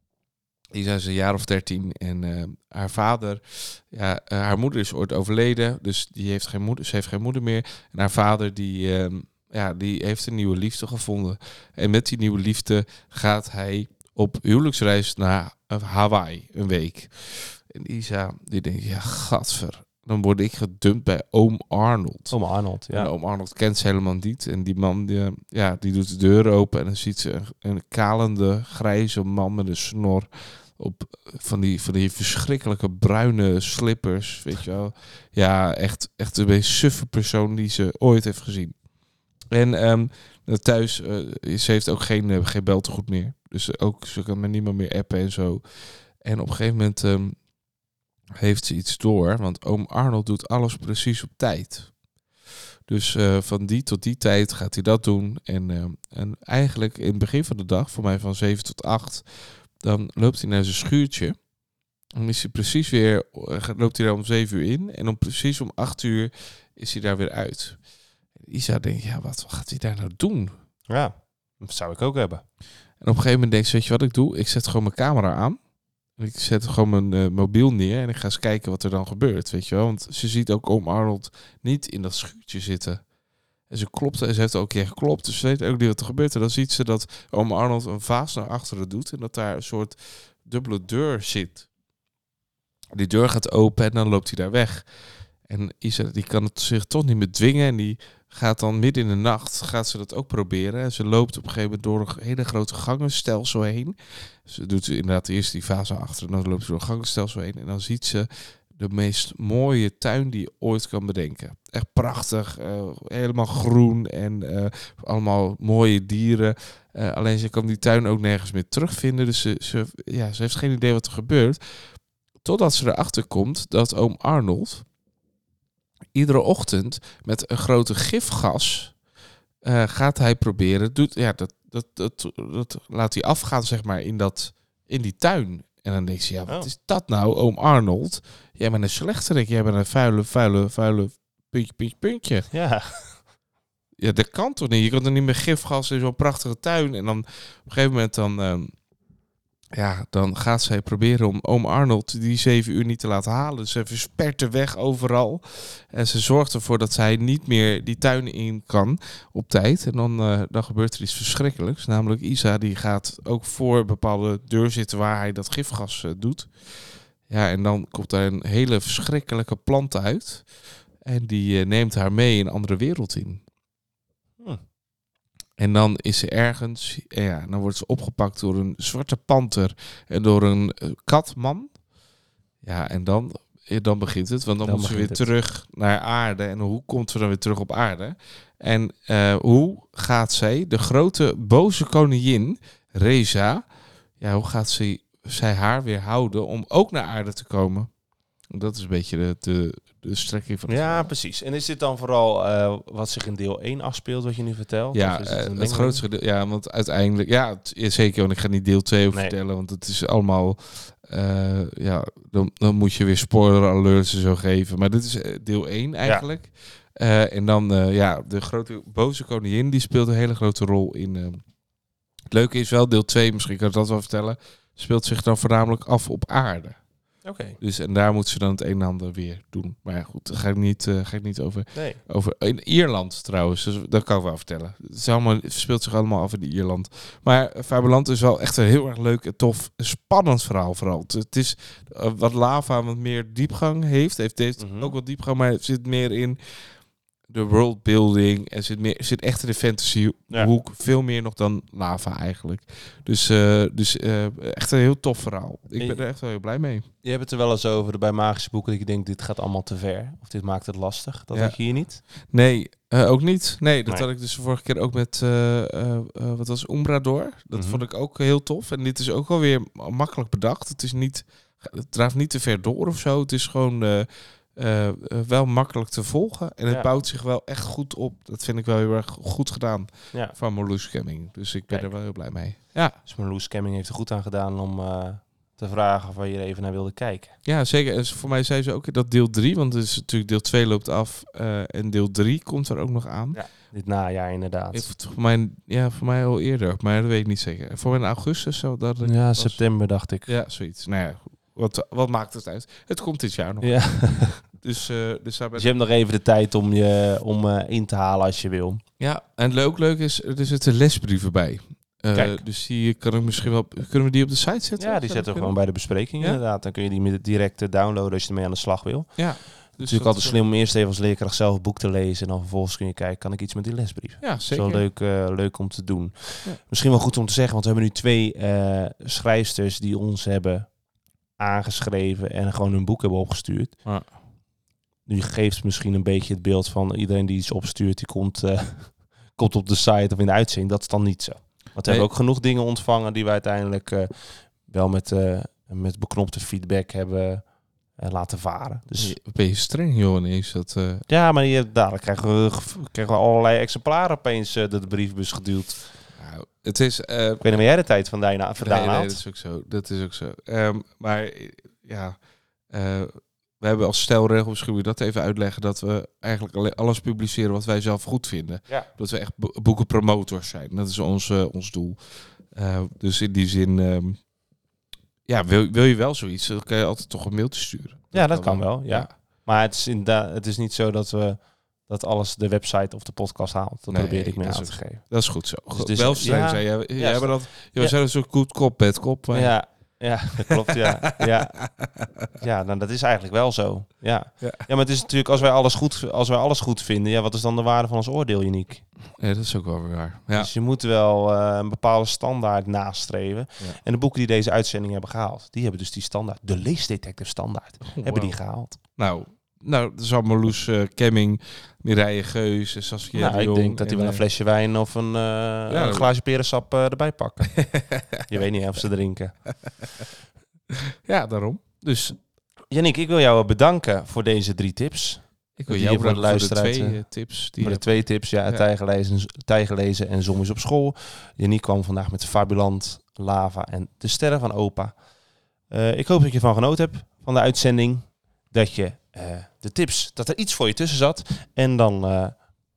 Isa is een jaar of dertien en eh, haar vader, ja, eh, haar moeder is ooit overleden, dus die heeft geen moeder, ze heeft geen moeder meer. En haar vader die, ehm, ja, die heeft een nieuwe liefde gevonden. En met die nieuwe liefde gaat hij op huwelijksreis naar eh, Hawaii een week. En Isa die denkt, ja, gadver, dan word ik gedumpt bij oom Arnold. Oom Arnold, Ja. En oom Arnold kent ze helemaal niet. En die man, die, ja, die doet de deur open en dan ziet ze een, een kalende, grijze man met een snor. Op eh, van die, van die verschrikkelijke bruine slippers, weet je wel. Ja, echt, echt de meest suffe persoon die ze ooit heeft gezien. En ehm, thuis, eh, ze heeft ook geen, eh, geen beltegoed meer. Dus ook, ze kan met niemand meer appen en zo. En op een gegeven moment ehm, heeft ze iets door. Want oom Arnold doet alles precies op tijd. Dus eh, van die tot die tijd gaat hij dat doen. En, eh, en eigenlijk in het begin van de dag, voor mij van 7 tot 8, dan loopt hij naar zijn schuurtje. Dan is hij precies weer, eh, loopt hij daar om 7 uur in. En om precies om 8 uur is hij daar weer uit. Isa denkt, ja, wat gaat hij daar nou doen? Ja, dat zou ik ook hebben. En op een gegeven moment denkt ze, weet je wat ik doe? Ik zet gewoon mijn camera aan. Ik zet gewoon mijn eh, mobiel neer en ik ga eens kijken wat er dan gebeurt, weet je wel. Want ze ziet ook oom Arnold niet in dat schuurtje zitten. En ze klopt en ze heeft ook een keer geklopt, dus ze weet ook niet wat er gebeurt. En dan ziet ze dat oom Arnold een vaas naar achteren doet en dat daar een soort dubbele deur zit. Die deur gaat open en dan loopt hij daar weg. En Isa die kan het zich toch niet meer dwingen en die gaat dan midden in de nacht gaat ze dat ook proberen. En ze loopt op een gegeven moment door een hele grote gangenstelsel heen. Ze doet inderdaad eerst die fase achter en dan loopt ze door een gangenstelsel heen. En dan ziet ze de meest mooie tuin die je ooit kan bedenken. Echt prachtig, eh, helemaal groen en eh, allemaal mooie dieren. Eh, alleen ze kan die tuin ook nergens meer terugvinden. Dus ze, ze, ja, ze heeft geen idee wat er gebeurt. Totdat ze erachter komt dat oom Arnold iedere ochtend met een grote gifgas gaat hij proberen. Doet, ja, dat, dat, dat, dat laat hij afgaan, zeg maar, in, dat, in die tuin. En dan denkt ze, ja, wat Oh. is dat nou, oom Arnold? Jij bent een slechterik, jij bent een vuile, vuile, vuile puntje, puntje, puntje. Ja, Ja, dat kan toch niet? Je kan er niet meer gifgas in zo'n prachtige tuin. En dan op een gegeven moment dan, ehm, ja, dan gaat zij proberen om oom Arnold die zeven uur niet te laten halen. Ze verspert de weg overal. En ze zorgt ervoor dat zij niet meer die tuin in kan op tijd. En dan, eh, dan gebeurt er iets verschrikkelijks. Namelijk Isa die gaat ook voor bepaalde deur zitten waar hij dat gifgas eh, doet. Ja, en dan komt daar een hele verschrikkelijke plant uit. En die eh, neemt haar mee een andere wereld in. En dan is ze ergens, en ja, dan wordt ze opgepakt door een zwarte panter en door een eh, katman. Ja, en dan, eh, dan begint het, want dan, Dan moet ze weer het. terug naar aarde. En hoe komt ze dan weer terug op aarde? En eh, hoe gaat zij, de grote boze koningin, Reza, ja, hoe gaat ze, zij haar weer houden om ook naar aarde te komen? Dat is een beetje de, de, de strekking van Ja, precies. En is dit dan vooral eh, wat zich in deel 1 afspeelt, wat je nu vertelt? Ja, Of is eh, een het grootste deel. Ja, want uiteindelijk, ja, het- zeker. Want ik ga niet deel 2 over Nee. vertellen, want het is allemaal, eh, ja, dan, dan moet je weer spoiler alerts en zo geven. Maar dit is eh, deel 1 eigenlijk. Eh, en dan, eh, ja, de grote boze koningin, die speelt een hele grote rol in. eh, het leuke is wel, deel 2, misschien kan ik dat wel vertellen, speelt zich dan voornamelijk af op aarde. Oké. Dus en daar moet ze dan het een en ander weer doen. Maar ja, goed, daar ga ik niet, eh, ga ik niet over Nee. over in Ierland trouwens, dus dat kan ik wel vertellen. Het, is allemaal, het speelt zich allemaal af in Ierland. Maar eh, Faberland is wel echt een heel erg leuk en tof, spannend verhaal vooral. Het, het is eh, wat lava wat meer diepgang heeft. Heeft, heeft Mhm. ook wat diepgang, maar het zit meer in de worldbuilding. En zit, meer, zit echt in de fantasy Ja. hoek. Veel meer nog dan lava eigenlijk. Dus, eh, dus eh, echt een heel tof verhaal. Ik En- ben er echt wel heel blij mee. Je hebt het er wel eens over bij magische boeken dat je denkt, dit gaat allemaal te ver. Of dit maakt het lastig. Dat Ja. had je hier niet. Nee, eh, ook niet. Nee, dat Nee. had ik dus de vorige keer ook met, wat was Umbrador. Dat Mhm. vond ik ook heel tof. En dit is ook wel weer ma- makkelijk bedacht. Het is niet, het draaft niet te ver door of zo. Het is gewoon eh, eh, wel makkelijk te volgen. En het Ja. bouwt zich wel echt goed op. Dat vind ik wel heel erg goed gedaan Ja. van Marloes Camming. Dus ik ben Kijk. er wel heel blij mee. Ja, Dus Marloes Camming heeft er goed aan gedaan om eh, te vragen of je er even naar wilde kijken. ja zeker. En voor mij zei ze ook dat deel 3, want het is natuurlijk deel 2 loopt af. eh, en deel 3 komt er ook nog aan. Ja. Dit najaar inderdaad. Ik, voor, mij, ja, voor mij al eerder, maar dat weet ik niet zeker. Voor mij in augustus zo dat ja, was. september dacht ik. Ja, zoiets. Nou ja, wat, wat maakt het uit? Het komt dit jaar nog. Ja. Dus, eh, dus daar ben Dus je hebt nog even de tijd om je om eh, in te halen als je wil. Ja, en leuk, leuk is, er zitten lesbrieven bij. Kijk. Dus die kan ik misschien wel... Kunnen we die op de site zetten? Ja, die zetten we gewoon bij de bespreking Ja? inderdaad. Dan kun je die direct downloaden als je ermee aan de slag wil. Ja. Dus natuurlijk altijd slim om eerst even als leerkracht zelf een boek te lezen. En dan vervolgens kun je kijken, kan ik iets met die lesbrief? Ja, zeker. wel leuk, leuk om te doen. Ja. Misschien wel goed om te zeggen, want we hebben nu twee eh, schrijfsters die ons hebben aangeschreven en gewoon hun boek hebben opgestuurd. Ja. Nu geeft misschien een beetje het beeld van iedereen die iets opstuurt, die komt, eh, komt op de site of in de uitzending. Dat is dan niet zo. Want we hebben ook genoeg dingen ontvangen die we uiteindelijk eh, wel met, eh, met beknopte feedback hebben laten varen. Dus Ben je streng, joh, ineens? Dat, ja, maar je, dadelijk krijgen we, krijgen we allerlei exemplaren opeens door de brievenbus geduwd. Het is... eh, Ik weet niet waar jij de tijd vandaan, vandaan nee, dat is ook zo. Dat is ook zo. Ehm, maar ja, eh, we hebben als stelregel, misschien moet je dat even uitleggen, dat we eigenlijk alleen alles publiceren wat wij zelf goed vinden. Ja. Dat we echt bo- boekenpromotors zijn. Dat is ons, eh, ons doel. Dus in die zin, ehm, ja, wil, wil je wel zoiets, dan kan je altijd toch een mailtje sturen. Ja, dat kan wel, ja. Maar het is, inderdaad, het is niet zo dat we dat alles de website of de podcast haalt. Dat Nee, probeer ik me dat is aan te geven. Dat is goed zo. Dus is- wel ja, zijn. Jij, jij ja, hebt dat, zijn een soort goed kop, bad kop. maar- Ja, ja, dat klopt, ja. ja. Ja, nou, dat is eigenlijk wel zo. Ja. Ja. ja, maar het is natuurlijk, als wij alles goed, als wij alles goed vinden, ja, wat is dan de waarde van ons oordeel, uniek? Ja, dat is ook wel weer waar. Ja. Dus je moet wel eh, een bepaalde standaard nastreven. Ja. En de boeken die deze uitzending hebben gehaald, die hebben dus die standaard, de leesdetective standaard, hebben die gehaald. Nou, nou, dat is allemaal Loes uh, Kemming, Mireille Geus, en Saskia nou, de ik denk dat die en, wel een eh, flesje wijn of een, eh, een glaasje perensap eh, erbij pakken. je weet niet of ze drinken. Ja, daarom. Dus Yannick, ik wil jou bedanken voor deze drie tips. ik wil jou voor de voor de twee tips. Die voor de twee tips, ja, Ja. tijgerlezen, tijgerlezen en zombies op school. Yannick kwam vandaag met Fabulant, Lava en De Sterren van Opa. Ik hoop dat je ervan genoten hebt, van de uitzending. Dat je de tips, dat er iets voor je tussen zat. En dan eh,